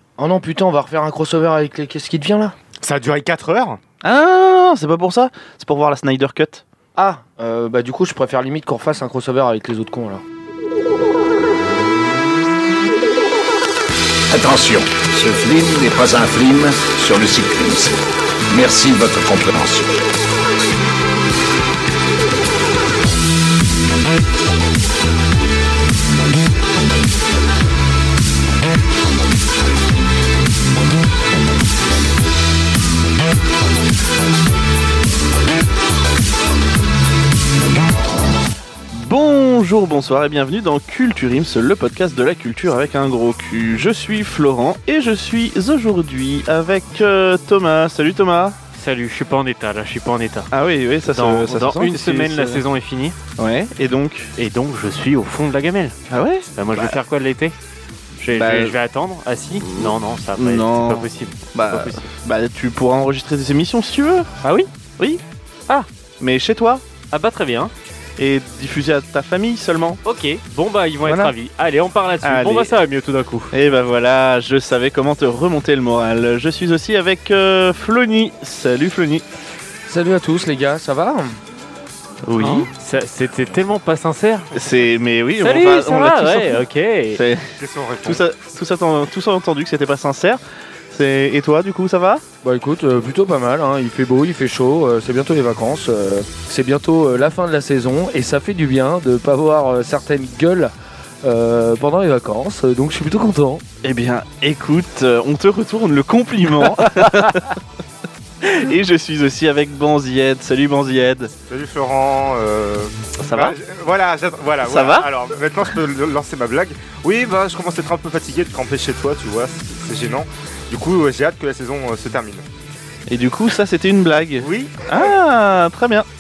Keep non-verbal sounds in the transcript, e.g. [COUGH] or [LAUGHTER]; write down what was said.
Oh non, putain, on va refaire un crossover avec les. Qu'est-ce qui devient là Ça a duré 4 heures Ah, c'est pas pour ça C'est pour voir la Snyder Cut. Ah, euh, bah du coup, je préfère limite qu'on refasse un crossover avec les autres cons alors. Attention, ce film n'est pas un film sur le cyclisme. Merci de votre compréhension. Bonjour, bonsoir et bienvenue dans Culture Ims, le podcast de la culture avec un gros cul. Je suis Florent et je suis aujourd'hui avec euh, Thomas. Salut Thomas Salut, je suis pas en état là, je suis pas en état. Ah oui, oui, ça se- Dans, ça se dans sent, une c'est- semaine, la c'est- saison est finie. Ouais, et donc Et donc, je suis au fond de la gamelle. Ah ouais Bah, moi, je vais faire quoi de l'été je, vais- Bah, Mm. je vais- je vais attendre assis Non, non, ça va pas être- Non. c'est pas possible. c'est bah, pas possible. bah, tu pourras enregistrer des émissions si tu veux, Ah oui mais chez toi Ah bah très bien. et diffuser à ta famille seulement. Ok, bon bah ils vont être Voilà. ravis. Allez, on part là-dessus. Bon Allez. bah ça va mieux tout d'un coup. Et bah voilà, je savais comment te remonter le moral. Je suis aussi avec euh, Flony. Salut Flony. Salut à tous les gars, ça va Oui. Hein Ça- C'était tellement pas sincère. C'est mais oui, Salut, on va- ça on l'a va, tous ouais, entendu. ok. C'est- C'est son tout ça, tout ça, t'en- tout ça entendu que c'était pas sincère. C'est et toi du coup ça va Bah écoute, euh, plutôt pas mal, hein. il fait beau, il fait chaud, euh, c'est bientôt les vacances, euh, c'est bientôt euh, la fin de la saison et ça fait du bien de pas voir euh, certaines gueules euh, pendant les vacances, euh, donc je suis plutôt content. Eh bien, écoute, euh, on te retourne le compliment. [LAUGHS] et je suis aussi avec Banzied. Salut Banzied. Salut Florent. euh, Ça bah, va je- Voilà, j'attends- voilà. Ça voilà. va Alors maintenant, je peux l- lancer ma blague. Oui, bah, je commence à être un peu fatigué de camper chez toi, tu vois, c'est c'est gênant. Du coup, euh, j'ai hâte que la saison euh, se termine. Et du coup, ça c'était une blague. Oui, Ah, très bien.